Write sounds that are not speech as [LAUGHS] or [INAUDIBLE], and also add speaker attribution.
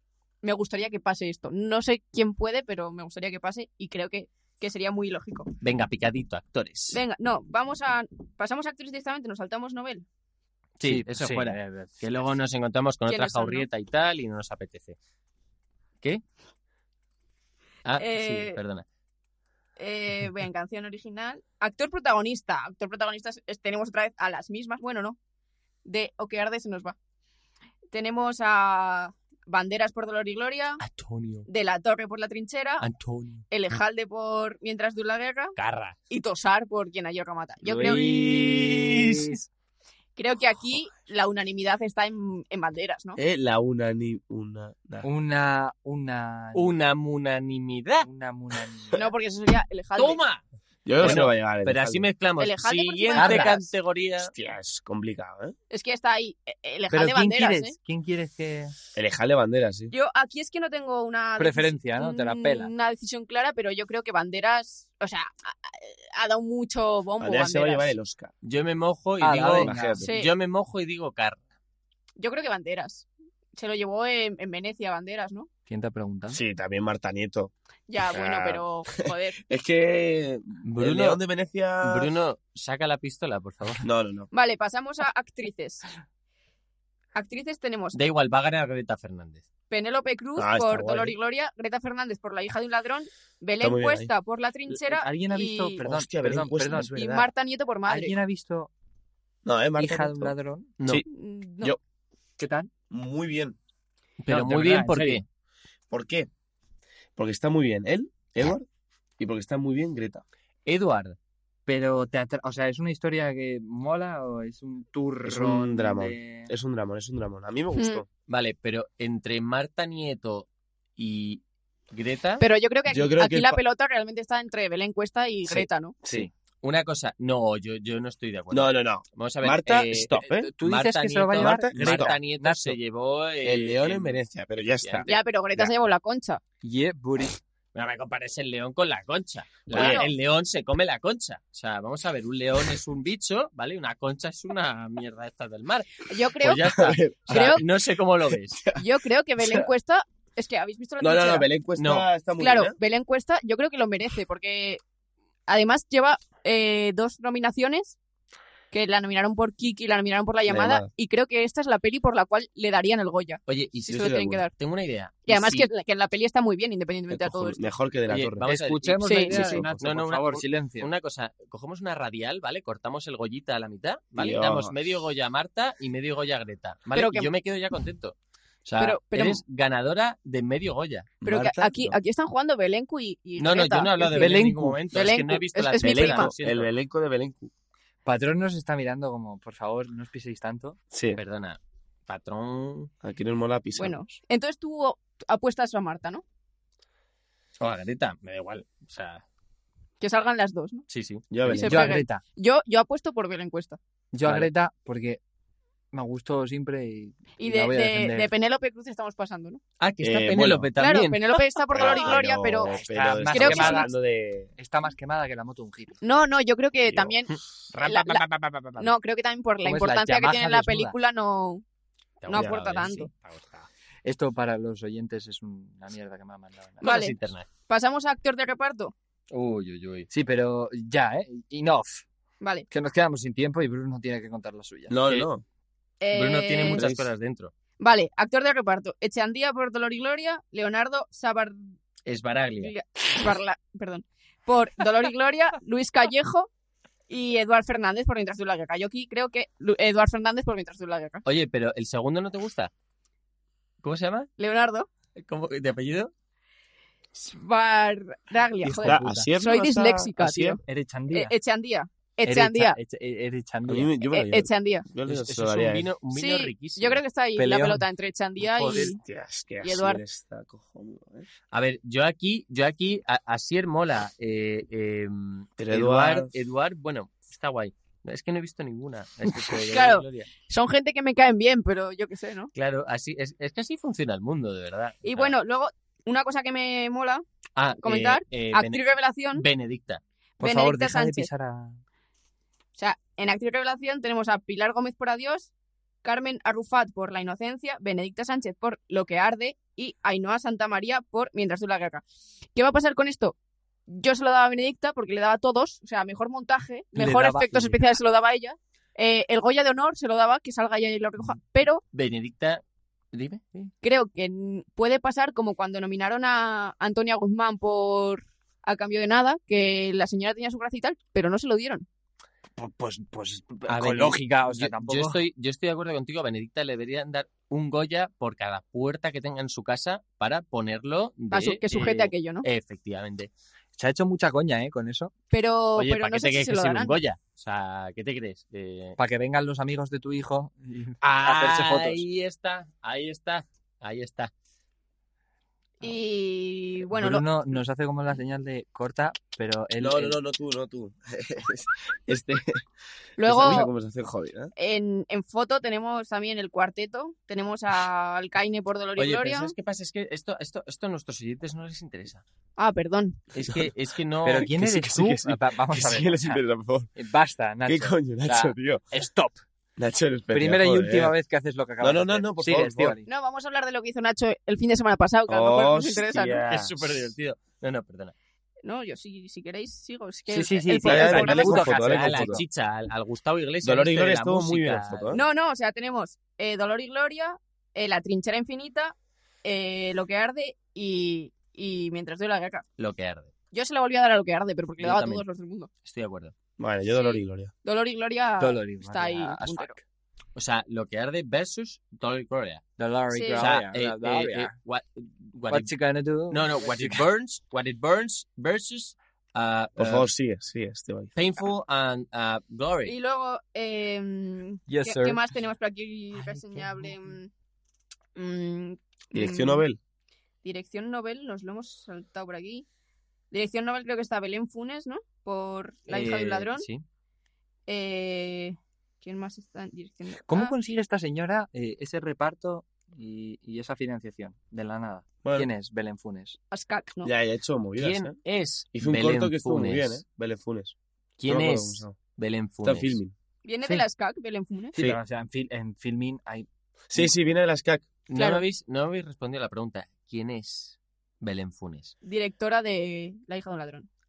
Speaker 1: me gustaría que pase esto. No sé quién puede, pero me gustaría que pase y creo que, que sería muy lógico.
Speaker 2: Venga, picadito, actores.
Speaker 1: Venga, no, vamos a. Pasamos a actriz directamente, nos saltamos novel.
Speaker 2: Sí, eso
Speaker 3: sí,
Speaker 2: fuera.
Speaker 3: eh, eh,
Speaker 2: Que luego nos encontramos con otra
Speaker 1: ¿Quiénes son, no?
Speaker 2: jaurrieta y tal y no nos apetece. ¿Qué? Ah,
Speaker 1: Eh,
Speaker 2: sí, perdona.
Speaker 1: Eh, vean, canción original. Actor protagonista. Actor protagonista es- tenemos otra vez a las mismas, bueno, no. De O que arde se nos va. Tenemos a Banderas por Dolor y Gloria,
Speaker 2: Antonio.
Speaker 1: De la Torre por la Trinchera,
Speaker 3: Ah,
Speaker 2: Antonio.
Speaker 1: El Ejalde por Mientras dura la guerra
Speaker 2: Carra.
Speaker 1: y Tosar por Quien a hierro mata. Yo creo [LAUGHS]
Speaker 4: Luis.
Speaker 1: Creo que aquí la unanimidad está en, en banderas, ¿no?
Speaker 4: Eh, la unani... Una... na-
Speaker 3: Una, una,
Speaker 2: Una munanimidad.
Speaker 3: una munani-
Speaker 1: No, porque eso sería el Ejalde.
Speaker 2: ¡Toma!
Speaker 4: Yo creo
Speaker 2: Bueno,
Speaker 4: que se lo va a llevar. el
Speaker 2: Pero así
Speaker 4: Alejandro.
Speaker 2: mezclamos.
Speaker 1: El Ejalde por encima
Speaker 2: Siguiente
Speaker 3: de Carras.
Speaker 2: categoría.
Speaker 4: Hostia, es complicado, ¿eh?
Speaker 1: Es que está ahí. eh,
Speaker 3: Pero
Speaker 1: El Ejalde
Speaker 3: ¿quién
Speaker 1: banderas,
Speaker 3: quieres?
Speaker 1: ¿eh?
Speaker 3: ¿Quién quieres que...?
Speaker 4: El Ejale Bandera, sí.
Speaker 1: Yo aquí es que no tengo una.
Speaker 3: Preferencia, ¿no? Te la pela.
Speaker 1: Una decisión clara, pero yo creo que banderas. O sea, ha- ha, ha dado mucho bombo.
Speaker 4: Bandera se va a
Speaker 1: Banderas.
Speaker 4: llevar el Oscar.
Speaker 2: Yo me mojo y
Speaker 3: Ah,
Speaker 2: digo.
Speaker 3: venga.
Speaker 1: Sí.
Speaker 2: Yo me mojo y digo Carra.
Speaker 1: Yo creo que banderas. Se lo llevó en, en Venecia, banderas, ¿no?
Speaker 3: ¿Quién te ha preguntado?
Speaker 4: Sí, también Marta Nieto.
Speaker 1: Ya,
Speaker 4: Ah.
Speaker 1: bueno, pero. Joder.
Speaker 3: [LAUGHS]
Speaker 4: Es que. el
Speaker 2: Bruno,
Speaker 4: León de Venecia.
Speaker 2: Bruno, saca la pistola, por favor.
Speaker 4: No, no, no.
Speaker 1: Vale, pasamos a actrices. Actrices tenemos
Speaker 2: Da igual, va a ganar Greta Fernández.
Speaker 1: Penélope Cruz
Speaker 4: Ah, está
Speaker 1: por
Speaker 4: guay,
Speaker 1: Dolor
Speaker 4: eh.
Speaker 1: y Gloria, Greta Fernández por La hija de un ladrón, Belén
Speaker 4: muy bien ahí.
Speaker 1: Cuesta por La trinchera
Speaker 3: ¿Alguien ha
Speaker 1: y-
Speaker 3: visto...? Perdón,
Speaker 4: Hostia, Belén
Speaker 3: perdón,
Speaker 4: Cuesta,
Speaker 3: perdón.
Speaker 4: es
Speaker 1: y
Speaker 4: verdad.
Speaker 1: Marta Nieto por Madre.
Speaker 3: ¿Alguien ha visto
Speaker 4: No, eh, Marta
Speaker 3: Hija de un
Speaker 4: Nieto.
Speaker 3: ladrón?
Speaker 2: No.
Speaker 4: Sí.
Speaker 1: Mm, no.
Speaker 4: Yo-
Speaker 3: ¿Qué tal?
Speaker 4: Muy bien.
Speaker 2: Pero
Speaker 3: No,
Speaker 2: muy
Speaker 3: de verdad,
Speaker 2: bien,
Speaker 3: en
Speaker 2: ¿por
Speaker 3: serio.
Speaker 2: qué?
Speaker 4: ¿Por qué? Porque está muy bien él, Edward, y porque está muy bien Greta.
Speaker 2: Edward.
Speaker 3: Pero, te atra- o sea, ¿es una historia que mola o es un turrón
Speaker 4: Es un dramón.
Speaker 3: de-
Speaker 4: Es un dramón, es un dramón. A mí me
Speaker 1: Mm.
Speaker 4: gustó.
Speaker 2: Vale, pero entre Marta Nieto y Greta,
Speaker 1: Pero yo creo que aquí,
Speaker 4: Yo creo
Speaker 1: aquí
Speaker 4: que
Speaker 1: la
Speaker 4: pa-
Speaker 1: pelota realmente está entre Belén Cuesta y
Speaker 4: Sí.
Speaker 1: Greta, ¿no?
Speaker 4: Sí.
Speaker 2: una cosa, no, yo, yo no estoy de acuerdo.
Speaker 4: No, no, no.
Speaker 2: Vamos a ver.
Speaker 4: Marta,
Speaker 2: eh,
Speaker 4: stop, ¿eh?
Speaker 3: Tú dices
Speaker 2: Marta
Speaker 3: que se lo va a
Speaker 2: Nieto-
Speaker 3: llevar
Speaker 4: Marta-
Speaker 3: Greta.
Speaker 2: Marta Nieto
Speaker 3: Nacho.
Speaker 2: se llevó eh,
Speaker 4: El León en Venecia, pero ya está.
Speaker 1: Ya, pero Greta
Speaker 4: Ya.
Speaker 1: se llevó la concha.
Speaker 3: Yeah, buddy.
Speaker 2: No me compares el león con la concha. La-
Speaker 1: Claro.
Speaker 2: El león se come la concha. O sea, vamos a ver, un león es un bicho, ¿vale? Una concha es una mierda esta del mar.
Speaker 1: Yo creo,
Speaker 2: Pues ya está.
Speaker 4: [LAUGHS] A ver.
Speaker 2: O sea,
Speaker 1: Creo-
Speaker 2: No sé cómo lo ves.
Speaker 1: yo creo que Belén Cuesta. Es que habéis visto la
Speaker 4: No, no,
Speaker 1: trinchera?
Speaker 4: no, Belén Cuesta
Speaker 2: No.
Speaker 4: está muy
Speaker 1: Claro,
Speaker 4: bien. ¿eh?
Speaker 1: Belén Cuesta yo creo que lo merece, porque además lleva eh, dos nominaciones, que la nominaron por Kiki, la nominaron por La Llamada,
Speaker 4: Llamada.
Speaker 1: y creo que esta es la peli por la cual le darían el Goya.
Speaker 2: Oye, y
Speaker 1: Sí,
Speaker 2: si
Speaker 1: se lo tienen que dar.
Speaker 2: tengo una idea.
Speaker 1: Y además
Speaker 2: Sí.
Speaker 1: que, la- que la peli está muy bien,
Speaker 4: Qué
Speaker 1: independientemente de todo
Speaker 4: cojones,
Speaker 1: esto.
Speaker 4: Mejor que de la
Speaker 2: Oye,
Speaker 4: torre.
Speaker 2: vamos a ver,
Speaker 3: Escuchemos
Speaker 1: Sí,
Speaker 3: la idea
Speaker 1: sí,
Speaker 3: de
Speaker 1: sí.
Speaker 3: Nacho,
Speaker 2: No, no,
Speaker 3: por
Speaker 2: una-
Speaker 3: favor,
Speaker 2: un-
Speaker 3: silencio.
Speaker 2: Una cosa, cogemos una radial, ¿vale? Cortamos el Goyita a la mitad, ¿vale?
Speaker 4: Dios.
Speaker 2: Damos medio Goya a Marta y medio Goya a Greta, ¿vale?
Speaker 1: Pero
Speaker 2: Y
Speaker 1: que-
Speaker 2: yo me quedo ya contento. O sea,
Speaker 1: Pero- pero-
Speaker 2: eres ganadora de medio Goya.
Speaker 1: Pero que
Speaker 4: Marta,
Speaker 1: aquí,
Speaker 4: no.
Speaker 1: aquí están jugando Belencu y, y
Speaker 2: No, no,
Speaker 1: Greta,
Speaker 2: yo no he hablado de
Speaker 1: quiero
Speaker 2: Belén en
Speaker 3: Belencu.
Speaker 2: ningún momento. es que no he
Speaker 1: Belencu,
Speaker 2: visto
Speaker 1: es-
Speaker 2: la
Speaker 1: es mi
Speaker 2: pelea,
Speaker 1: prima.
Speaker 2: lo siento.
Speaker 4: El elenco de Belén Cu-
Speaker 3: Patrón nos está mirando como, por favor, no os piséis tanto.
Speaker 4: Sí,
Speaker 2: Perdona, patrón...
Speaker 4: aquí nos mola pisar.
Speaker 1: Bueno, entonces tú apuestas a Marta, ¿no?
Speaker 2: O a Greta, me da igual. O sea,
Speaker 1: Que salgan las dos, ¿no?
Speaker 2: sí, sí.
Speaker 4: Yo a Belén.
Speaker 1: se
Speaker 3: Yo a
Speaker 1: pega.
Speaker 3: Greta.
Speaker 1: Yo, yo apuesto por Belén Cuesta.
Speaker 3: Yo a
Speaker 2: Vale.
Speaker 3: Greta porque me gustó siempre y,
Speaker 1: Y
Speaker 3: la
Speaker 1: de,
Speaker 3: voy a
Speaker 1: de-
Speaker 3: defender.
Speaker 1: de Penélope Cruz estamos pasando, ¿no?
Speaker 2: Ah, que está
Speaker 4: Eh,
Speaker 2: Penélope
Speaker 1: Claro,
Speaker 2: también.
Speaker 1: Penélope está por Dolor y Gloria, pero...
Speaker 3: Está más
Speaker 1: creo que
Speaker 4: estamos
Speaker 1: sí.
Speaker 4: hablando de...
Speaker 3: Está más quemada que la moto un giro.
Speaker 1: No, no, yo creo que
Speaker 4: Tío.
Speaker 1: también...
Speaker 2: [LAUGHS] Ra,
Speaker 1: la-
Speaker 2: pa,
Speaker 1: la-
Speaker 2: pa, pa, pa, pa, pa, pa.
Speaker 1: No, creo que también por la
Speaker 3: ¿Cómo es la
Speaker 1: importancia que
Speaker 3: Yamaha
Speaker 1: tiene la
Speaker 3: desnuda?
Speaker 1: película no...
Speaker 2: Te
Speaker 1: no
Speaker 2: gusta,
Speaker 1: aporta
Speaker 2: Belén, sí,
Speaker 1: tanto.
Speaker 2: te gusta.
Speaker 3: Esto para los oyentes es una mierda que me ha mandado. Nacho.
Speaker 1: Vale.
Speaker 2: Cosas internet.
Speaker 1: Pasamos a actor de reparto.
Speaker 2: Uy, uy, uy.
Speaker 3: Sí, pero ya, ¿eh? Enough.
Speaker 1: Vale.
Speaker 3: Que nos quedamos sin tiempo y Bruno tiene que contar la suya.
Speaker 4: No,
Speaker 2: Eh,
Speaker 4: no, no.
Speaker 2: Bruno
Speaker 1: Eh,
Speaker 2: tiene muchas
Speaker 4: Luis.
Speaker 2: cosas dentro.
Speaker 1: Vale, actor de reparto. Echeandía por Dolor y Gloria, Leonardo Sabar...
Speaker 2: Es Baraglia.
Speaker 1: Barla- Perdón. por Dolor y Gloria, Luis Callejo y Eduard Fernández por Mientras tú la guerra. Yo aquí creo que Lu- Eduard Fernández por Mientras tú la guerra.
Speaker 2: Oye, pero el segundo no te gusta. ¿Cómo se llama?
Speaker 1: Leonardo
Speaker 2: ¿Cómo- ¿De apellido?
Speaker 1: Sbaraglia,
Speaker 2: Hijo
Speaker 1: joder.
Speaker 2: de puta.
Speaker 4: Asier no
Speaker 1: Soy
Speaker 4: está-
Speaker 1: disléxica,
Speaker 4: Asier,
Speaker 3: Erechandía.
Speaker 1: Eh, Echandía. Echandía.
Speaker 3: Erecha- Eche- Erechandía.
Speaker 4: a mí me- yo me
Speaker 1: Eh,
Speaker 4: lo llevo.
Speaker 1: Echandía.
Speaker 4: Yo le
Speaker 2: Eso, eso es
Speaker 4: daría,
Speaker 2: un
Speaker 4: eh.
Speaker 2: vino, un vino
Speaker 1: Sí,
Speaker 2: riquísimo.
Speaker 1: yo creo que está ahí
Speaker 3: Peleón.
Speaker 1: la pelota entre Echandía
Speaker 3: Joder,
Speaker 1: y...
Speaker 4: Hostia, es que
Speaker 1: y
Speaker 4: Asier
Speaker 1: Eduard.
Speaker 4: está cojonudo, eh.
Speaker 2: A ver, yo aquí, yo aquí, a- Asier mola. Eh, eh,
Speaker 4: Pero
Speaker 2: Eduard,
Speaker 4: Eduard-
Speaker 2: Eduard, bueno, está guay. No, Es que no he visto ninguna. excepto
Speaker 1: [LAUGHS]
Speaker 2: de
Speaker 1: Claro.
Speaker 2: Gloria.
Speaker 1: Son gente que me caen bien, pero yo qué sé, ¿no?
Speaker 2: Claro, así, es, es que así funciona el mundo, de verdad. O
Speaker 1: Y
Speaker 2: sea,
Speaker 1: bueno, luego, una cosa que me mola,
Speaker 2: ah, eh,
Speaker 1: comentar,
Speaker 2: eh,
Speaker 1: Actriz
Speaker 2: Bene-
Speaker 1: Revelación.
Speaker 2: Benedicta.
Speaker 3: Por
Speaker 1: Benedicta
Speaker 3: favor, deja
Speaker 1: Sánchez.
Speaker 3: de pisar a...
Speaker 1: O sea, en Actriz Revelación tenemos a Pilar Gómez por Adiós, Carmen Arrufat por La Inocencia, Benedicta Sánchez por Lo que Arde y Ainhoa Santamaría por Mientras tú la guerra. ¿Qué va a pasar con esto? Yo se lo daba a Benedicta porque le daba a todos, o sea, mejor montaje,
Speaker 3: Le
Speaker 1: mejor
Speaker 3: daba
Speaker 1: efectos
Speaker 3: ella.
Speaker 1: especiales se lo daba a ella. Eh, el Goya de Honor se lo daba, que salga ella y lo recoja, pero
Speaker 2: Benedicta, dime. sí.
Speaker 1: creo que n- puede pasar como cuando nominaron a Antonia Guzmán por A cambio de nada, que la señora tenía su gracia y tal, pero no se lo dieron.
Speaker 3: Pues, pues, pues
Speaker 2: A
Speaker 3: con
Speaker 2: ver,
Speaker 3: lógica, o sea,
Speaker 2: yo,
Speaker 3: tampoco...
Speaker 2: yo estoy, yo estoy de acuerdo contigo, a Benedicta le deberían dar un Goya por cada puerta que tenga en su casa para ponerlo de,
Speaker 1: a su- que sujete
Speaker 2: eh,
Speaker 1: aquello, ¿no?
Speaker 2: Efectivamente.
Speaker 3: Se ha hecho mucha coña, ¿eh? Con eso.
Speaker 1: Pero,
Speaker 2: Oye,
Speaker 1: pero
Speaker 2: ¿para
Speaker 1: no
Speaker 2: qué
Speaker 1: sé
Speaker 2: te
Speaker 1: si
Speaker 2: crees
Speaker 1: se
Speaker 2: que
Speaker 1: lo
Speaker 2: sea un
Speaker 1: darán.
Speaker 2: Goya? O sea, ¿qué te crees? Eh,
Speaker 3: Para que vengan los amigos de tu hijo. y- hacerse fotos.
Speaker 2: Ahí está, ahí está, ahí está.
Speaker 1: Y bueno, lo-
Speaker 3: Bruno nos hace como la señal de corta, pero él...
Speaker 4: Eh, No,
Speaker 3: él-
Speaker 4: no, no, no tú, no tú. [LAUGHS] este, esta es una
Speaker 1: luego
Speaker 4: conversación jodida. ¿eh?
Speaker 1: en, en foto tenemos también el cuarteto, tenemos a Alcaine por Dolor y
Speaker 2: Oye, pero
Speaker 1: Gloria.
Speaker 2: ¿sabes qué pasa? Es que esto, esto, esto a nuestros oyentes no les interesa.
Speaker 1: Ah, perdón.
Speaker 2: Es que, es que no.
Speaker 3: Pero ¿quién
Speaker 4: Que
Speaker 3: eres
Speaker 4: sí, que sí,
Speaker 3: tú? Ah,
Speaker 4: que sí.
Speaker 3: Va- Vamos
Speaker 4: Que
Speaker 3: a
Speaker 4: sí
Speaker 3: ver.
Speaker 4: que
Speaker 3: o
Speaker 4: les
Speaker 3: sea,
Speaker 4: interesa, por favor.
Speaker 3: Basta, Nacho.
Speaker 4: ¿Qué coño, Nacho,
Speaker 3: La-
Speaker 4: tío?
Speaker 3: Stop.
Speaker 4: Nacho eres peor,
Speaker 3: Primera y
Speaker 4: joder. ¿eh?
Speaker 3: última vez que haces lo que acabas
Speaker 4: No,
Speaker 3: de
Speaker 4: no, no,
Speaker 3: hacer.
Speaker 4: no, por
Speaker 3: Sigue,
Speaker 4: favor, por favor.
Speaker 3: Estíbaliz.
Speaker 1: No, vamos a hablar de lo que hizo Nacho el fin de semana pasado, que a lo mejor
Speaker 2: Oh,
Speaker 1: nos interesa. ¿no?
Speaker 4: Hostia.
Speaker 2: Es súper divertido. No, no, perdona.
Speaker 1: No, yo si, si queréis sigo. Es que
Speaker 3: Sí, sí, sí.
Speaker 1: el- el-
Speaker 3: sí,
Speaker 4: dale,
Speaker 1: el
Speaker 3: dale,
Speaker 4: dale,
Speaker 3: dale
Speaker 1: programa-
Speaker 4: con
Speaker 2: Puto
Speaker 4: foto, dale
Speaker 2: Hasél,
Speaker 4: con
Speaker 2: a la
Speaker 4: foto.
Speaker 2: chicha, al, al Gustavo Iglesias.
Speaker 4: Dolor y
Speaker 2: este de
Speaker 4: Gloria
Speaker 2: la
Speaker 4: estuvo muy bien
Speaker 2: música.
Speaker 4: la foto, ¿eh?
Speaker 1: No, no, o sea, tenemos eh, Dolor y Gloria, eh, La Trinchera Infinita, eh, Lo que Arde y, y Mientras doy la guerra.
Speaker 2: Lo que arde.
Speaker 1: Yo se la volví a dar a Lo que Arde, pero porque le
Speaker 2: Yo
Speaker 1: daba
Speaker 2: también.
Speaker 1: a todos los del mundo.
Speaker 2: Estoy de acuerdo.
Speaker 4: Bueno, yo Dolor y Gloria.
Speaker 1: Dolor y Gloria
Speaker 3: Dolor y
Speaker 1: Ah, está ahí.
Speaker 3: Gloria, as
Speaker 1: puntero.
Speaker 2: O sea, lo que arde versus Dolor y Gloria.
Speaker 3: Dolor y
Speaker 1: Sí.
Speaker 2: O
Speaker 3: Gloria,
Speaker 2: sea, eh, eh,
Speaker 3: Gloria.
Speaker 2: eh, what, what
Speaker 3: What
Speaker 2: it-
Speaker 3: you gonna do?
Speaker 2: no, no, what it burns, what it burns versus uh,
Speaker 4: Por
Speaker 2: uh,
Speaker 4: favor, sigue, sigue, Esteban.
Speaker 2: painful and uh, glory.
Speaker 1: Y luego, eh,
Speaker 3: Yes,
Speaker 1: ¿qué,
Speaker 3: sir.
Speaker 1: qué más tenemos por aquí
Speaker 2: Ay, qué
Speaker 1: reseñable?
Speaker 2: bueno.
Speaker 1: Mm,
Speaker 4: Dirección
Speaker 1: mm,
Speaker 4: Nobel.
Speaker 1: Dirección Nobel, nos lo hemos saltado por aquí. Dirección Nobel creo que está Belén Funes, ¿no? Por La hija de
Speaker 2: Eh,
Speaker 1: un ladrón.
Speaker 2: Sí.
Speaker 1: Eh, ¿Quién más está en dirección Nobel?
Speaker 3: ¿Cómo
Speaker 1: Ah,
Speaker 3: consigue esta señora eh, ese reparto y, y esa financiación de la nada?
Speaker 4: Bueno,
Speaker 3: ¿Quién es Belén Funes?
Speaker 1: Ascac, ¿no?
Speaker 4: Ya, ya he hecho movidas,
Speaker 2: ¿Quién
Speaker 4: ¿eh?
Speaker 2: es?
Speaker 4: Hizo un
Speaker 2: Belén
Speaker 4: corto que estuvo muy
Speaker 2: Funes?
Speaker 4: bien, ¿eh? Belén Funes.
Speaker 2: ¿Quién
Speaker 4: No me acuerdo cómo se
Speaker 2: es
Speaker 4: llama.
Speaker 2: Belén
Speaker 4: Está
Speaker 2: Funes?
Speaker 4: en filming.
Speaker 1: ¿Viene
Speaker 3: Sí.
Speaker 1: de la SCAC, Belén Funes?
Speaker 4: Sí.
Speaker 3: pero, o sea, en, fil- en filming hay...
Speaker 4: Sí, sí, viene de las CAC.
Speaker 2: No,
Speaker 1: Claro.
Speaker 2: me habéis, no me habéis respondido a la pregunta. ¿Quién es Belén Funes?
Speaker 1: Directora de La hija de un ladrón.